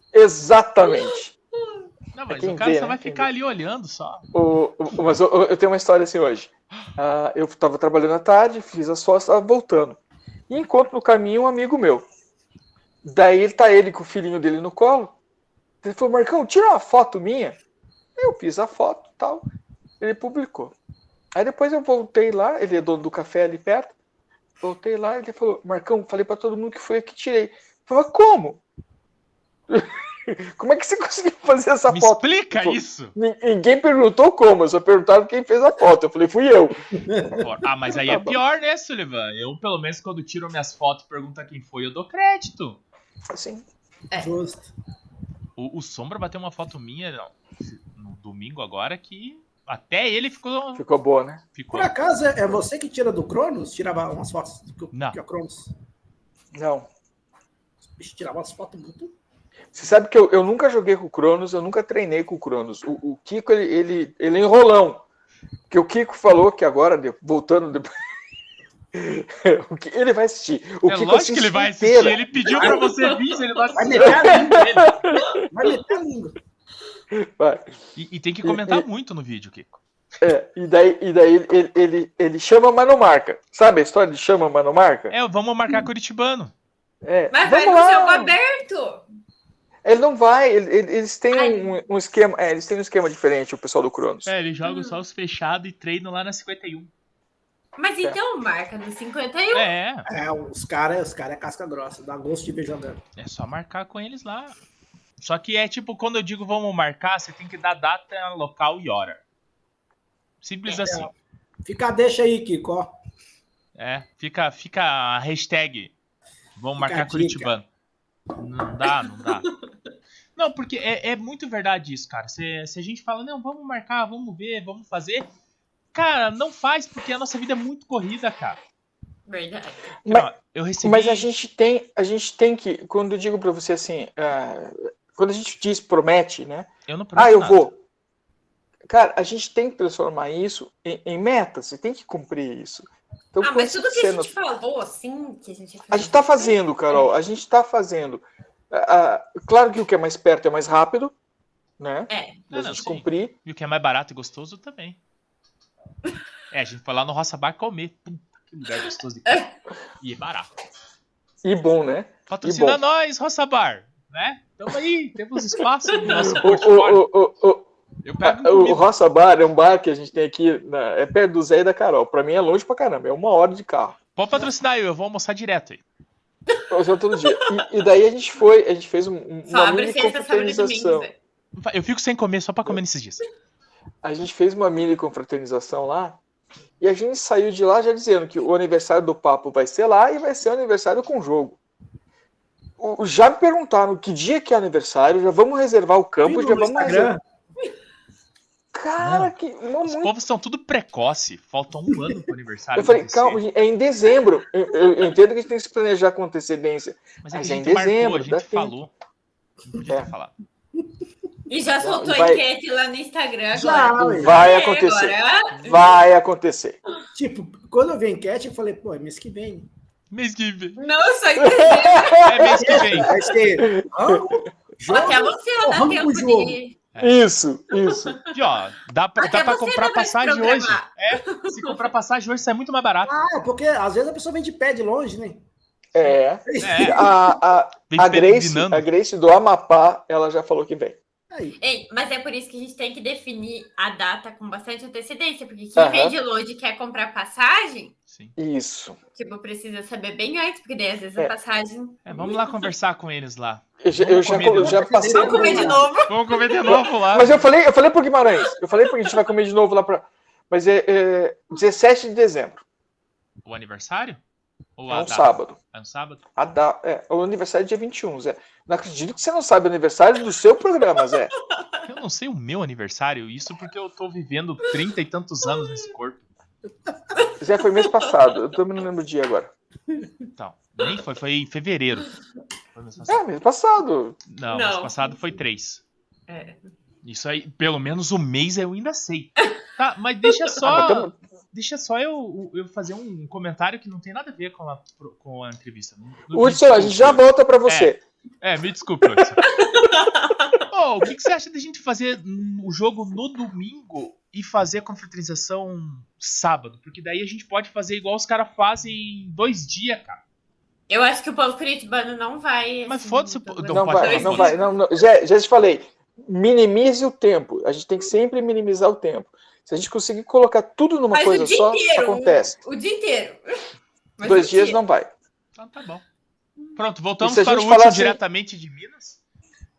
Exatamente. Não, mas Quem o cara vê, só né? vai Quem ficar vê. ali olhando só. O- o- mas eu, eu tenho uma história assim hoje. Ah, eu tava trabalhando à tarde, fiz as fotos, tava voltando. E encontro no caminho um amigo meu. Daí ele tá ele com o filhinho dele no colo. Ele falou, Marcão, tira uma foto minha. Eu fiz a foto tal. Ele publicou. Aí depois eu voltei lá, ele é dono do café ali perto. Voltei lá, ele falou, Marcão, falei pra todo mundo que foi eu que tirei. Eu falei, "Mas como? como é que você conseguiu fazer essa Me foto? explica Pô. isso. Ni- Ninguém perguntou como, só perguntaram quem fez a foto. Eu falei, fui eu. Bora. Ah, mas aí Tá é bom. pior, né, Sullivan? Eu, pelo menos, quando tiro minhas fotos e pergunto quem foi, eu dou crédito. Assim, É. Justo. O, o Sombra bateu uma foto minha não, no domingo agora que até ele ficou. ficou boa, né? ficou Por acaso é é você que tira do Cronos? Tirava umas fotos do que, Não. que o Cronos Não. bicho, tirava umas fotos muito. Você sabe que eu, eu nunca joguei com o Cronos, eu nunca treinei com o Cronos. O, o Kiko, ele, ele, ele é enrolão. Que o Kiko falou que agora, de- voltando depois. o Ki- ele vai assistir. O é Kiko lógico que ele vai assistir. inteira. Ele pediu pra você vir, se ele não Vai assistiu. meter a língua. né? Vai meter a língua. Vai. E, e tem que comentar muito no vídeo, Kiko. É, e daí, e daí ele, ele, ele, ele chama, mas não marca. Sabe a história de chama, mas não marca? É, vamos marcar Curitibano. É. Mas vai Vamos no lá. jogo aberto. Ele não vai, ele- ele- eles têm Ai. um, um esquema, é, eles têm um esquema diferente, o pessoal do Cronos. É, eles jogam só os fechados e um. treinam lá na 51. Mas então marca no 51. É, É, os caras os cara é casca grossa, dá gosto de ver jogando. é só marcar com eles lá. Só que é tipo, quando eu digo vamos marcar, você tem que dar data, local e hora. Simples assim. Fica, a deixa aí, Kiko. ó. É, fica, fica a hashtag. Vamos Fica a marcar dica. Curitibano. Não dá, não dá. Não, porque é, é muito verdade isso, cara. Se, se a gente fala, não, vamos marcar, vamos ver, vamos fazer. Cara, não faz, porque a nossa vida é muito corrida, cara. Verdade. Mas- Ó, eu recebi. Mas a gente tem, a gente tem que, quando eu digo pra você assim, ah, quando a gente diz promete, né? Eu não prometo Ah, eu nada. vou. Cara, a gente tem que transformar isso em, em meta, você tem que cumprir isso. Então, ah, quando mas tudo que você a não- gente falou, assim, que a gente ia A gente tá fazendo, Carol, a gente tá fazendo. Ah, ah, claro que o que é mais perto é mais rápido, né? É. Da Ah, Não, não, gente sim. cumprir. E o que é mais barato e gostoso também. É, a gente foi lá no Roça Bar comer. Puta, que lugar gostoso de comer. E é barato. E bom, né? Patrocina bom. nós, Roça Bar, né? Tamo aí, temos espaço no nosso O, portfólio. o, o, o, Eu pego o, Ah, o comida. Roça Bar é um bar que a gente tem aqui, na- é perto do Zé e da Carol. Pra mim é longe pra caramba, é uma hora de carro. Pode patrocinar eu, eu vou almoçar direto aí. Fazer todo dia. E, e daí a gente foi, a gente fez um, um- uma Fábio mini fez essa sábado e domingo. confraternização. velho. Eu fico sem comer só pra comer nesses dias. A gente fez uma mini confraternização lá. E a gente saiu de lá já dizendo que o aniversário do papo vai ser lá e vai ser o aniversário com jogo. O- Já me perguntaram que dia que é aniversário, já vamos reservar o Vi campo, no já vamos reservar. Instagram. Cara, que uma Os muito. povos são tudo precoce. Falta um ano pro aniversário. Eu falei, acontecer. calma, gente, é em dezembro. Eu, eu- eu entendo que a gente tem que se planejar com antecedência. Mas é que mas a é gente em marcou, dezembro, a dá gente tempo. falou. Não podia É. ter falado. E já Não, soltou vai- enquete lá no Instagram Já, agora. ué. Vai É, acontecer. Agora, Vai acontecer. Tipo, quando eu vi a enquete, eu falei, pô, é mês que vem. Mês que vem. não só em dezembro. É mês que vem. é Vai ser. Ah, jogo. Até você ó, dá Vamos tempo pro jogo. de. É. Isso, isso. E, ó, dá tá pra, Até dá pra você comprar não vai se passagem hoje. programar. É, se comprar passagem hoje, sai muito mais barato. Ah, porque às vezes a pessoa vem de pé de longe, né? É. É, A, a, vem pe- a, Grace, tá- empinando. a Grace do Amapá, ela já falou que vem. Aí. Ei, mas é por isso que a gente tem que definir a data com bastante antecedência, porque quem Aham. vem de longe e quer comprar passagem, Sim. Isso. tipo, precisa saber bem antes, porque daí às vezes É. a passagem. É, vamos lá conversar com eles lá. Eu, já- Vamos eu já, comer de eu novo. já passei. Vamos comer de novo. Vamos comer de novo lá. Mas eu falei, eu falei pro Guimarães. Eu falei porque a gente vai comer de novo lá pra. Mas é, é 17 de dezembro. O aniversário? Ou É a um data? sábado. É um sábado? A da, é, o aniversário é dia 21, Zé. Não acredito que você não sabe o aniversário do seu programa, Zé. Eu não sei o meu aniversário, isso porque eu tô vivendo trinta e tantos anos nesse corpo. Zé foi mês passado. Eu também não lembro o dia agora. Então, nem foi, foi em fevereiro. Foi mês passado. É, mês passado. Não, Não. mês passado foi três. É. Isso aí, pelo menos o mês eu ainda sei. Tá, mas deixa Ah, mas só, tamo- deixa só eu, eu fazer um comentário que não tem nada a ver com a, com a entrevista. Me- me Hudson, a gente já desculpa. volta pra você. um. É, me desculpa, Hudson. Ô, o que, que você acha da gente fazer hum, o jogo no domingo e fazer a confraternização sábado? Porque daí a gente pode fazer igual os caras fazem em dois dias, cara. Eu acho que o povo curitibano não vai. Mas assim, foda-se o pelo po- menos Não Não pode vai, fazer não isso. vai. Não, não. Zé, já te falei. Minimize o tempo. A gente tem que sempre minimizar o tempo. Se a gente conseguir colocar tudo numa Mas coisa o dia só, inteiro. acontece. O dia inteiro. Mas Dois o dias dia- não vai. Então tá bom. Pronto, voltamos E se a para o gente Hudson falar assim- diretamente de Minas.